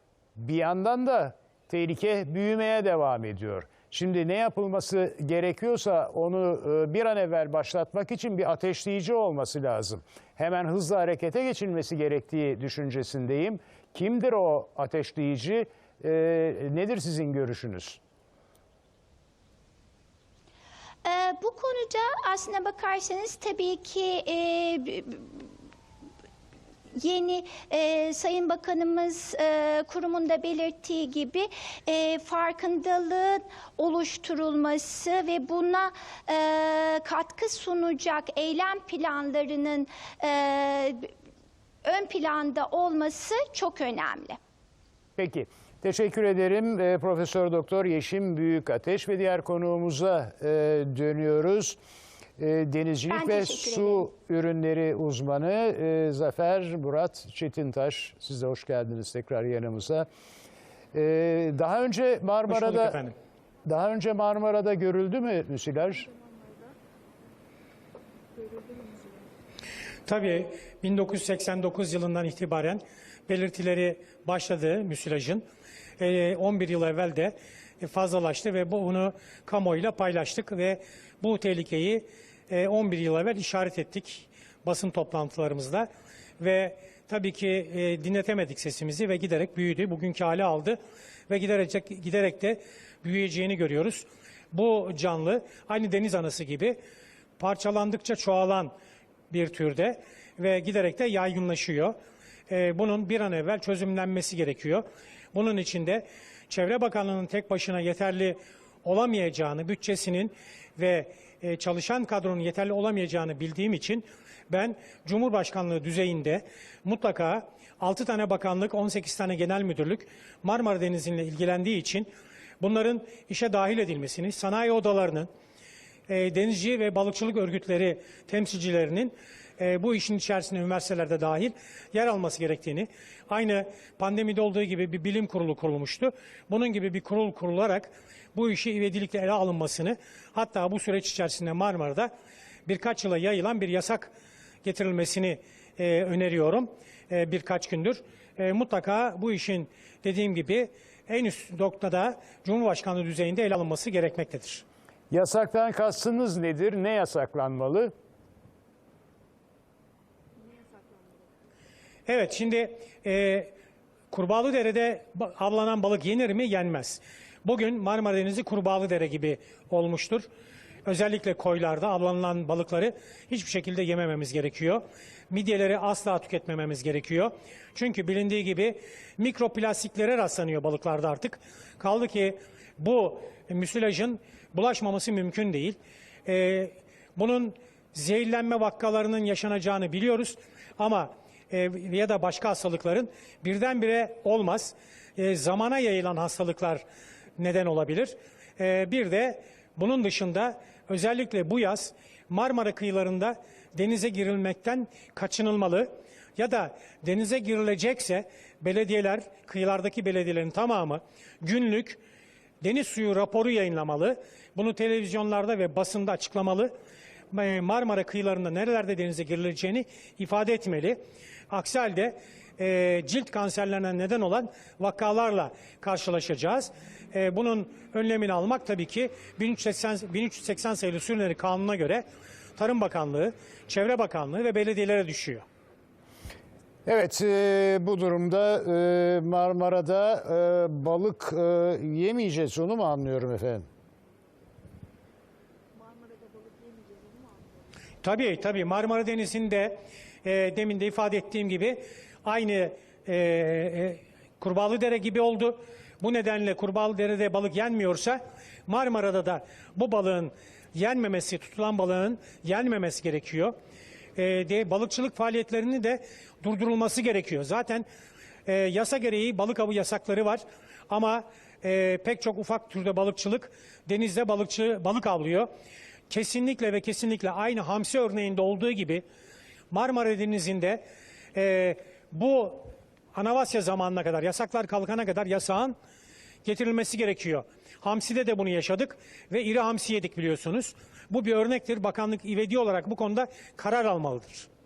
bir yandan da tehlike büyümeye devam ediyor. Şimdi ne yapılması gerekiyorsa onu e, bir an evvel başlatmak için bir ateşleyici olması lazım. Hemen hızlı harekete geçilmesi gerektiği düşüncesindeyim. Kimdir o ateşleyici? E, nedir sizin görüşünüz? Ee, bu konuda aslına bakarsanız tabii ki e, yeni e, Sayın Bakanımız e, kurumunda belirttiği gibi e, farkındalığın oluşturulması ve buna e, katkı sunacak eylem planlarının e, ön planda olması çok önemli. Peki. Teşekkür ederim Ee, Profesör Doktor Yeşim Büyükateş ve diğer konuğumuza e, dönüyoruz. E, denizcilik Ben ve su ürünleri uzmanı e, Zafer Murat Çetintaş. Siz de hoş geldiniz tekrar yanımıza. E, daha önce Marmara'da daha önce Marmara'da görüldü mü müsilaj? Tabii 1989 yılından itibaren belirtileri başladı müsilajın. Ee, 11 yıl evvel de fazlalaştı ve bunu kamuoyuyla paylaştık ve bu tehlikeyi e, 11 yıl evvel işaret ettik basın toplantılarımızda ve tabii ki e, dinletemedik sesimizi ve giderek büyüdü. Bugünkü hali aldı ve giderek, giderek de büyüyeceğini görüyoruz. Bu canlı aynı deniz anası gibi parçalandıkça çoğalan bir türde ve giderek de yaygınlaşıyor. Ee, bunun bir an evvel çözümlenmesi gerekiyor. Bunun için de Çevre Bakanlığı'nın tek başına yeterli olamayacağını, bütçesinin ve e, çalışan kadronun yeterli olamayacağını bildiğim için ben Cumhurbaşkanlığı düzeyinde mutlaka 6 tane bakanlık, 18 tane genel müdürlük Marmara Denizi'yle ilgilendiği için bunların işe dahil edilmesini, sanayi odalarının, e, denizci ve balıkçılık örgütleri temsilcilerinin e, bu işin içerisinde üniversitelerde dahil yer alması gerektiğini, aynı pandemide olduğu gibi bir bilim kurulu kurulmuştu. Bunun gibi bir kurul kurularak bu işi ivedilikle ele alınmasını, hatta bu süreç içerisinde Marmara'da birkaç yıla yayılan bir yasak getirilmesini e, öneriyorum e, birkaç gündür. E, mutlaka bu işin dediğim gibi en üst noktada Cumhurbaşkanlığı düzeyinde ele alınması gerekmektedir. Yasaktan kastınız nedir? Ne yasaklanmalı? Evet şimdi e, Kurbağalıdere'de ba- avlanan balık yenir mi? Yenmez. Bugün Marmara Denizi Kurbağalıdere gibi olmuştur. Özellikle koylarda avlanılan balıkları hiçbir şekilde yemememiz gerekiyor. Midyeleri asla tüketmememiz gerekiyor. Çünkü bilindiği gibi mikroplastiklere rastlanıyor balıklarda artık. Kaldı ki bu müsilajın bulaşmaması mümkün değil. E, bunun zehirlenme vakalarının yaşanacağını biliyoruz ama e, ya da başka hastalıkların birdenbire olmaz. E, zamana yayılan hastalıklar neden olabilir. E, bir de bunun dışında özellikle bu yaz Marmara kıyılarında denize girilmekten kaçınılmalı ya da denize girilecekse belediyeler, kıyılardaki belediyelerin tamamı günlük deniz suyu raporu yayınlamalı. Bunu televizyonlarda ve basında açıklamalı. Marmara kıyılarında nerelerde denize girileceğini ifade etmeli. Aksi halde e, cilt kanserlerine neden olan vakalarla karşılaşacağız. E, bunun önlemini almak tabii ki 1380, 1380 sayılı sürüleri kanuna göre Tarım Bakanlığı, Çevre Bakanlığı ve belediyelere düşüyor. Evet, e, bu durumda e, Marmara'da e, balık e, yemeyeceğiz onu mu anlıyorum efendim? Tabii tabii Marmara Denizi'nde e, demin de ifade ettiğim gibi aynı e, e, Kurbağalıdere gibi oldu. Bu nedenle Kurbağalıdere'de balık yenmiyorsa Marmara'da da bu balığın yenmemesi, tutulan balığın yenmemesi gerekiyor. E, de, balıkçılık faaliyetlerinin de durdurulması gerekiyor. Zaten e, yasa gereği balık avı yasakları var ama e, pek çok ufak türde balıkçılık denizde balıkçı balık avlıyor. Kesinlikle ve kesinlikle aynı hamsi örneğinde olduğu gibi Marmara Denizi'nde e, bu Anavasya zamanına kadar, yasaklar kalkana kadar yasağın getirilmesi gerekiyor. Hamsi'de de bunu yaşadık ve iri hamsi yedik biliyorsunuz. Bu bir örnektir. Bakanlık ivedi olarak bu konuda karar almalıdır.